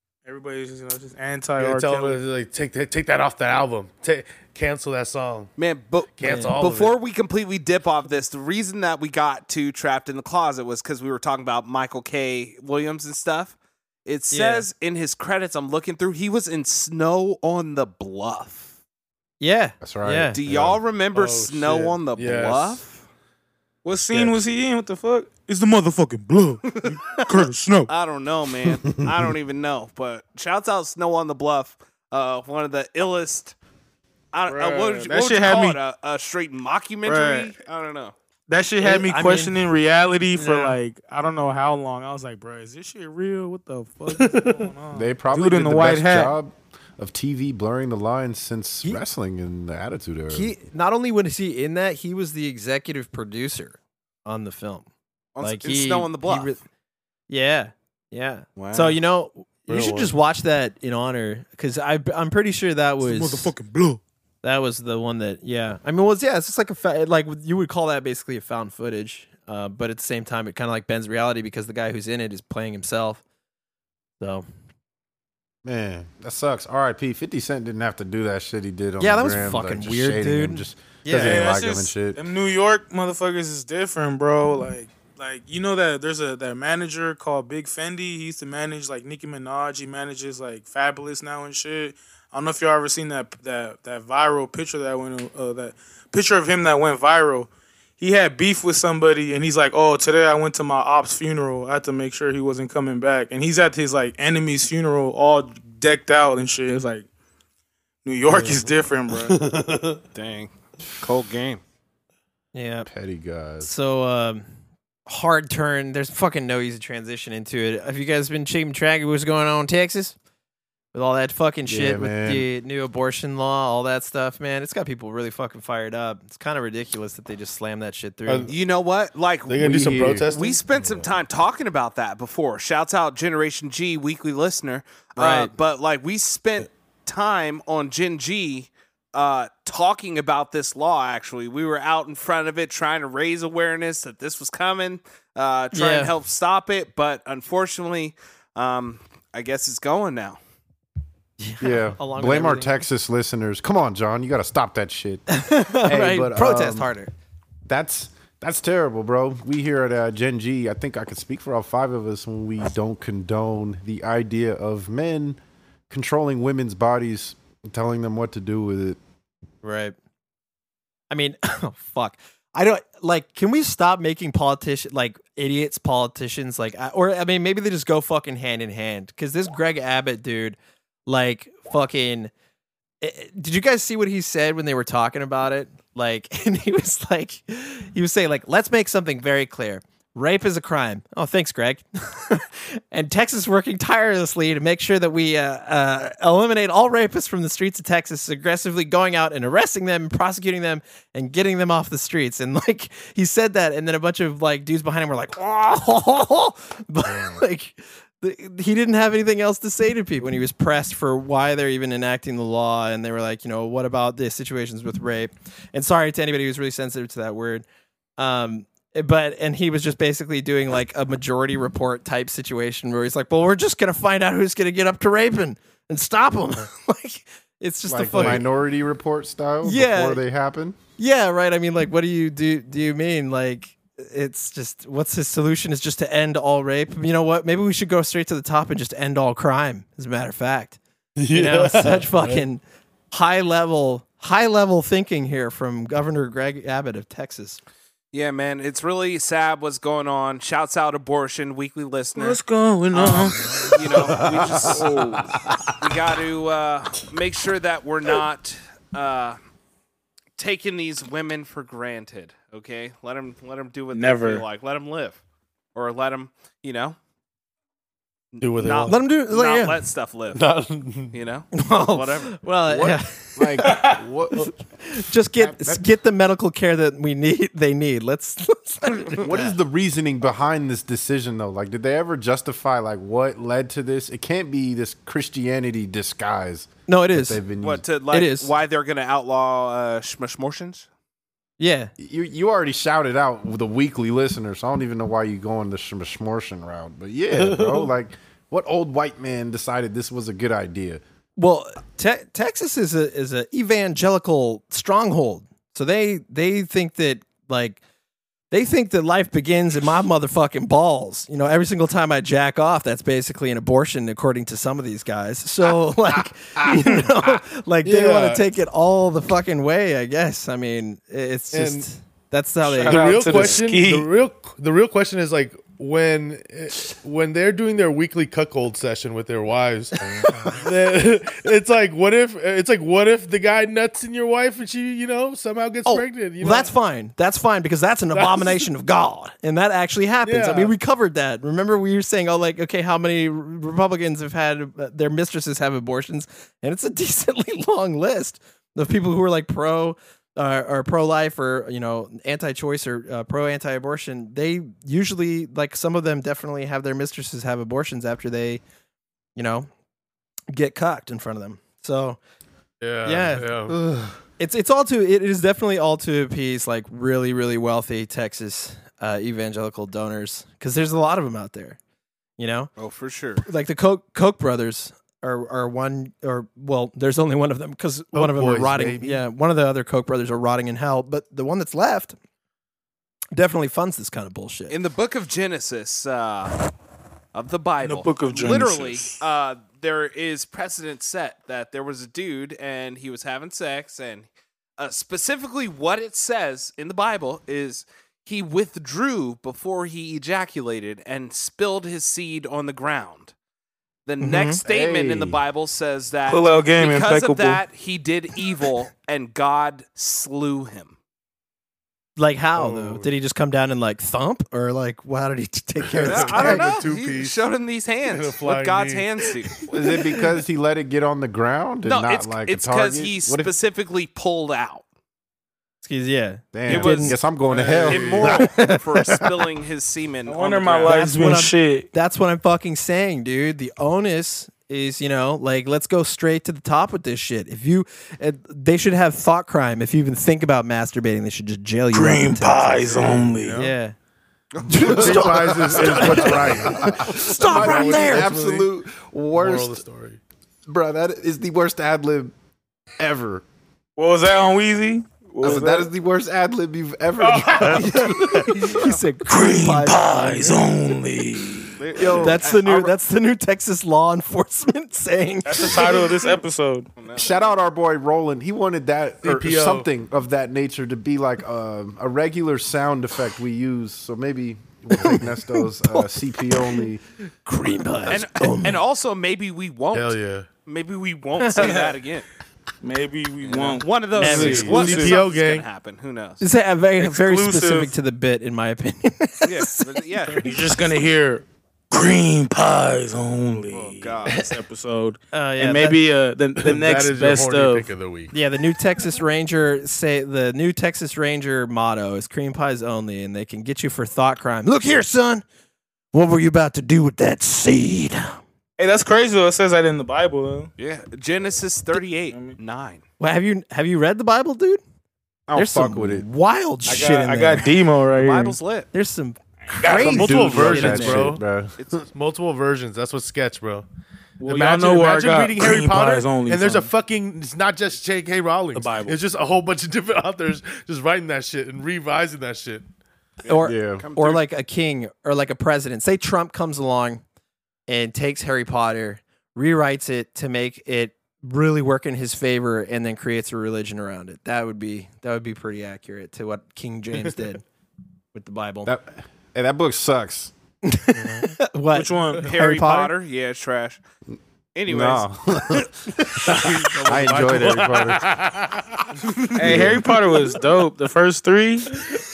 Everybody's just you know just anti Yeah, R. tell Kelly. him like take that, take that off the album. Ta cancel that song. Man, but Cancel all before of we completely dip off this, the reason that we got to Trapped in the Closet was because we were talking about Michael K. Williams and stuff. It Yeah. says in his credits, I'm looking through, he was in Snow on the Bluff. Yeah, That's right. Yeah. Do y'all remember Oh, Snow shit. on the Yes. Bluff? What scene Yeah. was he in? What the fuck? It's the motherfucking blood. Curtis Snow. I don't know, man. I don't even know. But shouts out Snow on the Bluff, uh, one of the illest. I don't, uh, Bruh, what would you, that what would shit you had call me- it? A, a straight mockumentary? I don't know. That shit had It- me I mean- questioning reality for Yeah. like I don't know how long. I was like, bro, is this shit real? What the fuck is going on? They probably Dude did in the, the white best hat. job of TV blurring the lines since wrestling in the Attitude Era. he not only was he in that, he was the executive producer on the film. On, like in he, Snow on the he Bluff. re- yeah, yeah. So you know, you Real should one. just watch that in honor because I I'm pretty sure that was blood. that was the one that yeah. I mean, well, it's, yeah, it's just like a fa- like you would call that basically a found footage, uh, but at the same time, it kind of like bends reality because the guy who's in it is playing himself. So Man, that sucks. R.I.P. Fifty Cent didn't have to do that shit he did on. Yeah, the that was gram, fucking just weird, shading him dude. Just Yeah. because he Yeah, didn't that's like him and just- shit. Them New York motherfuckers is different, bro. Like, like you know that there's a that manager called Big Fendi. He used to manage like Nicki Minaj. He manages like Fabulous now and shit. I don't know if y'all ever seen that that that viral picture that went uh, that picture of him that went viral. He had beef with somebody, and he's like, "Oh, today I went to my op's funeral. I had to make sure he wasn't coming back." And he's at his like enemy's funeral, all decked out and shit. It's like New York is different, bro. Dang. Cold game. Yeah. Petty guys. So um, hard turn. There's fucking no easy transition into it. Have you guys been keeping track of what's going on in Texas? With all that fucking shit Yeah, with man. the new abortion law, all that stuff, man. It's got people really fucking fired up. It's kind of ridiculous that they just slammed that shit through. Uh, You know what? Like They're gonna do We some here. protesting. We spent some time talking about that before. Shouts out Generation G, weekly listener. Uh, Right. but like we spent time on Gen G uh, talking about this law, actually. We were out in front of it trying to raise awareness that this was coming, uh, try Yeah. and help stop it. But unfortunately, um, I guess it's going now. Yeah. Along with Blame our everything. Texas listeners. Come on, John. You got to stop that shit. right? but, Protest um, harder. That's that's terrible, bro. We here at uh, Gen G, I think I can speak for all five of us when we don't condone the idea of men controlling women's bodies, and telling them what to do with it. Right. I mean, oh, fuck. I don't like. Can we stop making politician like idiots politicians? Like, I- or I mean, maybe they just go fucking hand in hand. Because this Greg Abbott dude, like, fucking. eh, eh, Did you guys see what he said when they were talking about it? Like, and he was like, he was saying like, let's make something very clear. Rape is a crime. Oh, thanks, Greg. and Texas working tirelessly to make sure that we uh, uh, eliminate all rapists from the streets of Texas, aggressively going out and arresting them, prosecuting them, and getting them off the streets. And like he said that, and then a bunch of like dudes behind him were like, "Oh," but like the, he didn't have anything else to say to people when he was pressed for why they're even enacting the law. And they were like, you know, what about the situations with rape? And sorry to anybody who's really sensitive to that word. Um, but and he was just basically doing like a majority report type situation where he's like, "Well, we're just gonna find out who's gonna get up to raping and stop him." like, it's just a Like fucking minority report style Yeah. before they happen. yeah, right. I mean, like, what do you do? Do you mean like it's just what's his solution is just to end all rape? You know what? Maybe we should go straight to the top and just end all crime. As a matter of fact, you know, such fucking high level, high level thinking here from Governor Greg Abbott of Texas. Yeah, man, it's really sad what's going on. Shouts out abortion, weekly listener. What's going on? Um, you know, we just we got to uh, make sure that we're not uh, taking these women for granted. Okay, let them let them do what Never. they feel like. Let them live, or let them you know do what they not want. Let him do. not yeah. let stuff live. you know, well, whatever. Well, Uh, yeah. Like what? just get That- that- get the medical care that we need. They need. Let's. let's What is the reasoning behind this decision though? Like, did they ever justify like what led to this? It can't be this Christianity disguise no, it is. they've been. what to like is. why they're gonna outlaw uh, shmashmortions? Yeah. using. You you already shouted out with the weekly listener, so I don't even know why you going the smorshing route. But yeah, bro, like what old white man decided this was a good idea? Well, te- Texas is a is a evangelical stronghold, so they they think that like they think that life begins in my motherfucking balls. You know, every single time I jack off, that's basically an abortion, according to some of these guys. So like, you know, like they Yeah. want to take it all the fucking way. I guess. I mean, i- it's just And- that's how they. Shout the out real to the question the, ski. real the real question is like when when they're doing their weekly cuckold session with their wives then- it's like what if it's like what if the guy nuts in your wife and she you know somehow gets Oh, pregnant you well, know? that's fine. That's fine because that's an abomination of God, and that actually happens. I Yeah. mean, we covered that. Remember, we were saying, "Oh, like, okay, how many R- Republicans have had uh, their mistresses have abortions?" And it's a decently long list of people who are like pro uh, or pro life or you know anti-choice or uh, pro anti-abortion. They usually like some of them definitely have their mistresses have abortions after they, you know, get cocked in front of them. So yeah yeah. Ugh. It's it's all to it is definitely all to appease like really really wealthy Texas uh, evangelical donors because there's a lot of them out there, you know. Oh, for sure. Like the Koch, Koch brothers are are one or well, there's only one of them because one of them Oh, boys, are rotting. baby. Yeah, one of the other Koch brothers are rotting in hell, but the one that's left definitely funds this kind of bullshit. In the book of Genesis, uh, of the Bible. book of Literally, Genesis. uh, there is precedent set that there was a dude and he was having sex, and uh, specifically what it says in the Bible is he withdrew before he ejaculated and spilled his seed on the ground. The next statement in the Hey. Bible says that Mm-hmm. Pull out game, because impeccable. of that he did evil and God slew him. Like how though? Oh. Did he just come down and like thump, or like well, how did he t- take care of this I guy? don't guy know. with two he piece showed him these and a hands. What flying God's knee. hands do. Is it because he let it get on the ground and no, not it's like it's a target? because he What if- specifically pulled out. Excuse- yeah, damn, it was- guess I'm going to hell. Immoral for spilling his semen. I on wonder the my ground. life's That's what been I'm- shit. that's what I'm fucking saying, dude. The onus is you know like let's go straight to the top with this shit. If you, uh, they should have thought crime. If you even think about masturbating, they should just jail you. up in Green Texas. pies only. Yeah. Three pies is, is what's right. Stop right there. Absolute Moral of the worst, story. bro. That is the worst ad lib ever. What was that on Wheezy? What I was said, that is the worst ad lib you've ever. done. he said green pies only. Yo, That's the new. That's the new Texas law enforcement saying. That's the title of this episode. shout out our boy Roland. He wanted that or CPO. something of that nature to be like um a regular sound effect we use. So maybe we'll take Nesto's uh, CP only. Green pies. And, and also maybe we won't. Hell yeah. Maybe we won't say that again. Maybe we won't. One of those Never. is one Exclusive. something's CPO gonna gang. happen. Who knows? Is that very very Exclusive. specific to the bit, in my opinion? Yeah, but- yeah. You're just gonna hear green pies only. Oh, God. This episode. yeah, and maybe uh, the, the next that is best your horny of. pick of the week. Yeah, the new Texas Ranger say the new Texas Ranger motto is cream pies only, and they can get you for thought crime. Look here, son. What were you about to do with that seed? Hey, that's crazy though. It says that in the Bible though. Yeah. Genesis thirty-eight nine. Well, have you have you read the Bible, dude? I don't There's fuck some with it. wild I shit got, in I there. got Demo right here. Bible's lit. There's some Some Multiple dude wrote versions, that bro. shit, bro. It's multiple versions. That's what's sketch, bro. Well, y'all imagine know where I imagine got reading Harry green pies Potter only and there's a from. fucking. It's not just J.K. Rowling. The Bible. It's just a whole bunch of different authors just writing that shit and revising that shit. or Yeah. or like a king or like a president. Say Trump comes along and takes Harry Potter, rewrites it to make it really work in his favor, and then creates a religion around it. That would be that would be pretty accurate to what King James did with the Bible. That, hey, that book sucks. what? Which one? Harry, Potter? Yeah, it's trash. Anyways, No. I enjoyed Harry Potter. hey, Harry Potter was dope. The first three.